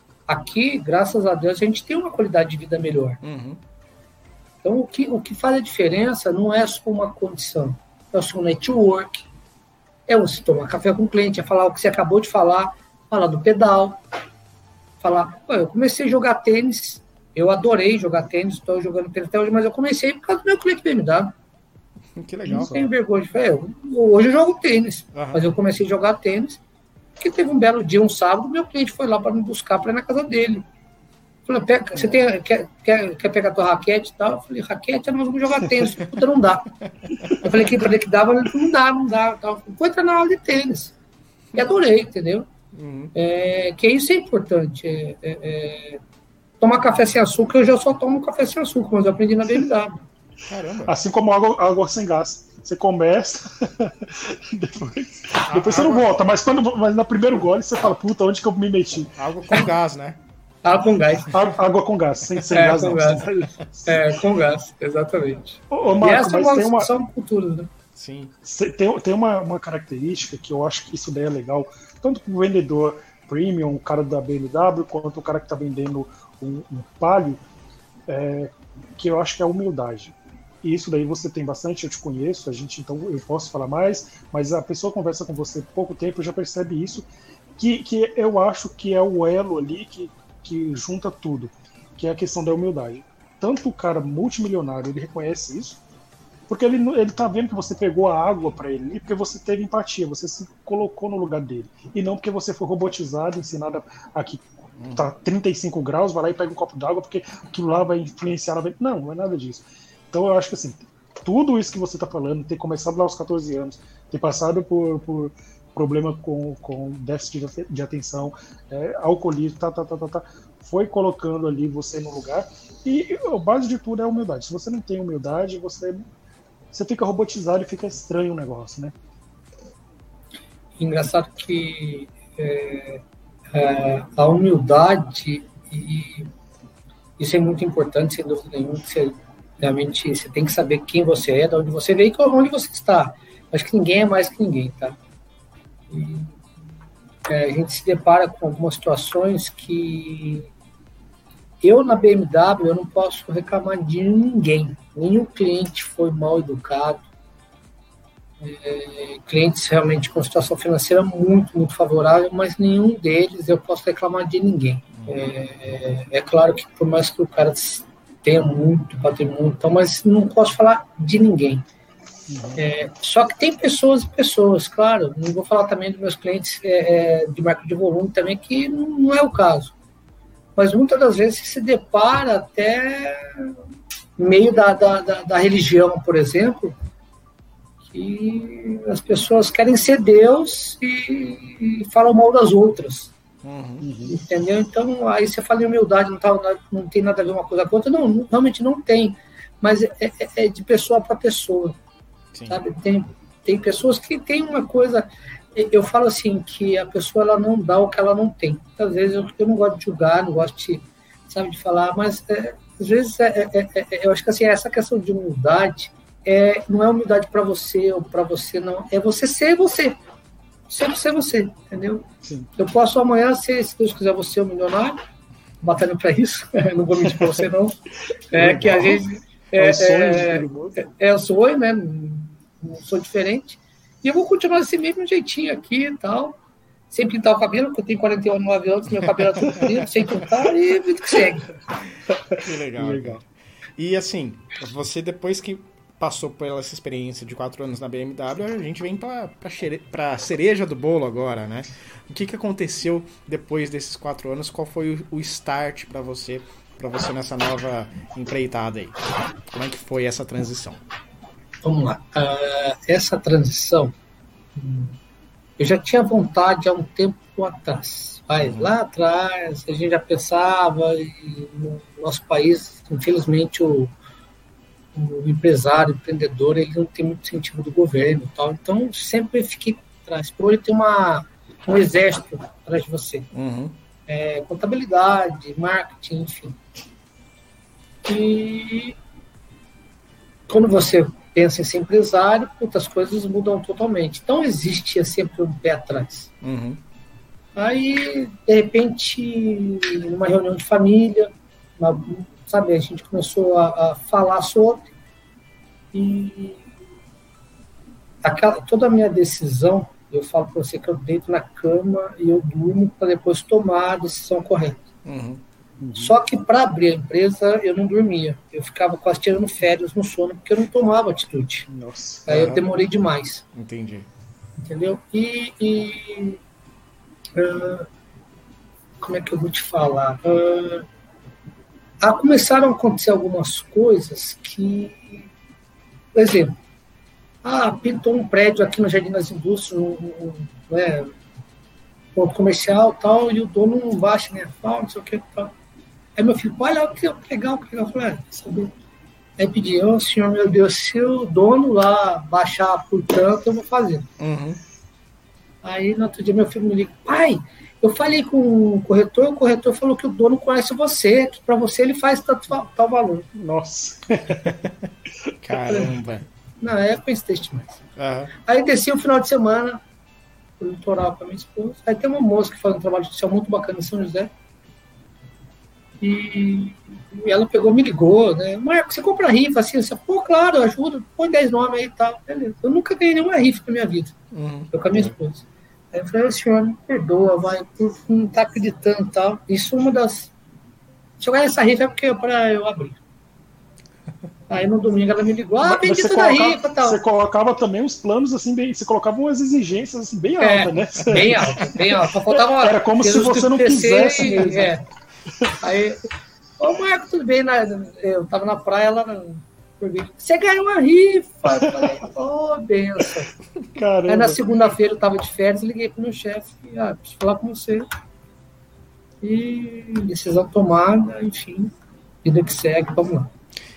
Aqui, graças a Deus, a gente tem uma qualidade de vida melhor. Uhum. Então, o que, o que faz a diferença não é só uma condição, é o seu network, é você tomar café com o cliente, é falar o que você acabou de falar, falar do pedal, falar, eu comecei a jogar tênis, eu adorei jogar tênis, estou jogando tênis até hoje, mas eu comecei por causa do meu cliente BMW. Que legal. Não tenho vergonha de falar. Hoje eu jogo tênis, uhum. mas eu comecei a jogar tênis que teve um belo dia, um sábado, meu cliente foi lá para me buscar para ir na casa dele. Falei, você tem, quer, quer, quer pegar tua raquete e tal? Eu falei, raquete, nós vamos jogar tênis. Puta, não dá. Eu falei que para ele que dava, ele falou, não dá, não dá. Tal. Foi entrar na aula de tênis. E adorei, entendeu? Uhum. É, que isso é importante. É, é, é, tomar café sem açúcar, eu já só tomo café sem açúcar, mas eu aprendi na BMW. Caramba. Assim como água, água sem gás. Você começa, depois, depois você não volta, mas, quando, mas no primeiro gole você fala, puta, onde que eu me meti? Água com gás, né? Água com gás. Água com gás, sem, sem é, gás com não. Gás. É, com gás, exatamente. Ô, ô Marco, mas é tem uma... são culturas, né? Sim. Tem, tem uma, uma característica que eu acho que isso daí é legal, tanto para o vendedor premium, o cara da BMW, quanto o cara que está vendendo um, um palio, é, que eu acho que é a humildade. Isso daí você tem bastante, eu te conheço, a gente então eu posso falar mais, mas a pessoa conversa com você pouco tempo já percebe isso, que, que eu acho que é o elo ali que, que junta tudo, que é a questão da humildade. Tanto o cara multimilionário, ele reconhece isso, porque ele, ele tá vendo que você pegou a água para ele, porque você teve empatia, você se colocou no lugar dele, e não porque você foi robotizado, ensinado a que tá 35 graus, vai lá e pega um copo d'água, porque aquilo lá vai influenciar. Não, não é nada disso. Então eu acho que assim, tudo isso que você está falando, ter começado lá aos 14 anos, ter passado por, por problema com, com déficit de, atenção, é, alcoolismo, tá, tá, tá, tá, tá, foi colocando ali você no lugar. E a base de tudo é a humildade. Se você não tem humildade, você, você fica robotizado e fica estranho o negócio, né? Engraçado que é, é, a humildade e isso é muito importante, sem dúvida nenhuma. Você, realmente você tem que saber quem você é, de onde você veio e onde você está. Acho que ninguém é mais que ninguém, tá? E, é, a gente se depara com algumas situações que eu na BMW eu não posso reclamar de ninguém. Nenhum cliente foi mal educado. É, clientes realmente com situação financeira muito, muito favorável, mas nenhum deles eu posso reclamar de ninguém. É, é claro que por mais que o cara tenha muito patrimônio, então, mas não posso falar de ninguém. É, só que tem pessoas e pessoas, claro. Não vou falar também dos meus clientes é, é de marca de volume também, que não é o caso. Mas muitas das vezes se depara até meio da, da, da, da religião, por exemplo, que as pessoas querem ser Deus e, e falam mal das outras. Uhum. Entendeu? Então, aí você fala em humildade, não, tá, não tem nada a ver uma coisa com outra. Não, realmente não tem. Mas é, é, é de pessoa para pessoa. Sim. Sabe? Tem, tem pessoas que têm uma coisa. Eu falo assim, que a pessoa ela não dá o que ela não tem. Às vezes eu, eu não gosto de julgar, não gosto de, sabe, de falar, mas é, às vezes é, é, é, é eu acho que assim, essa questão de humildade é, não é humildade para você ou para você, não. É você ser você sempre ser você, entendeu? Sim. Eu posso amanhã ser, se Deus quiser, você um milionário, batalhando para isso, não vou mentir para você não, é que a gente é, é, é, é o sonho, né? Não sou diferente. E eu vou continuar desse mesmo jeitinho aqui e tal. Sem pintar o cabelo, porque eu tenho 49 anos, meu cabelo é todo comprido, sem pintar, e vida que segue. Que legal, legal. E assim, você depois que passou pela essa experiência de quatro anos na BMW, a gente vem para a cereja do bolo agora, né? O que, que aconteceu depois desses quatro anos? Qual foi o start para você, para você nessa nova empreitada aí? Como é que foi essa transição? Vamos lá. Uh, essa transição, eu já tinha vontade há um tempo atrás. Mas uhum. lá atrás a gente já pensava, e no nosso país, infelizmente, o o empresário, o empreendedor, ele não tem muito incentivo do governo tal. Então, sempre fiquei atrás. Por ele tem uma, um exército atrás de você. Uhum. É, contabilidade, marketing, enfim. E quando você pensa em ser empresário, outras coisas mudam totalmente. Então, existia sempre um pé atrás. Uhum. Aí, de repente, numa reunião de família, uma, sabe? A gente começou a, a falar sobre e aquela, toda a minha decisão, eu falo para você que eu deito na cama e eu durmo para depois tomar a decisão correta. Uhum. Uhum. Só que para abrir a empresa eu não dormia, eu ficava quase tirando férias no sono porque eu não tomava atitude. Nossa. Aí eu demorei demais. Entendi. Entendeu? E, e uh, como é que eu vou te falar? Uh, ah, começaram a acontecer algumas coisas que, por exemplo, ah, pintou um prédio aqui no Jardim das Indústrias, um, um, né, ponto comercial tal, e o dono não baixa minha falta, não sei o que tal. Aí meu filho, olha que legal, que legal. Eu falei, ah, sabe? Aí pedi, oh, senhor, meu Deus, se o dono lá baixar por tanto, eu vou fazer. Uhum. Aí no outro dia meu filho me liga, pai, eu falei com o corretor, o corretor falou que o dono conhece você, que para você ele faz tanto, tal valor. Nossa. Caramba. Na época insistente mais. Uhum. Aí desci um final de semana pro litoral com a minha esposa. Aí tem uma moça que faz um trabalho social muito bacana em São José. E, e ela pegou, me ligou, né? Marco, você compra rifa assim? Você, Pô, claro, ajuda, põe 10 nomes aí e tal. Beleza. Eu nunca ganhei nenhuma rifa na minha vida. Uhum. Eu com a minha esposa. Aí eu falei, senhor, me perdoa, vai, por não tá acreditando e tal. Isso é uma das. Se eu ganhar essa rifa é porque é para eu abrir. Aí no domingo ela me ligou, ah, vendi toda colocava, a rifa tal. Você colocava também os planos assim, bem, você colocava umas exigências assim, bem é, altas, né? Bem alta, bem alta. Faltava, Era como se você não quisesse mesmo. É. Aí, ô Marco, tudo bem? Eu tava na praia, ela você ganhou uma rifa. Eu falei, ô, oh, benção. Caramba. Aí na segunda-feira eu tava de férias, liguei pro meu chefe, ah, preciso falar com você. e decisão tomada, enfim, vida que segue, vamos lá.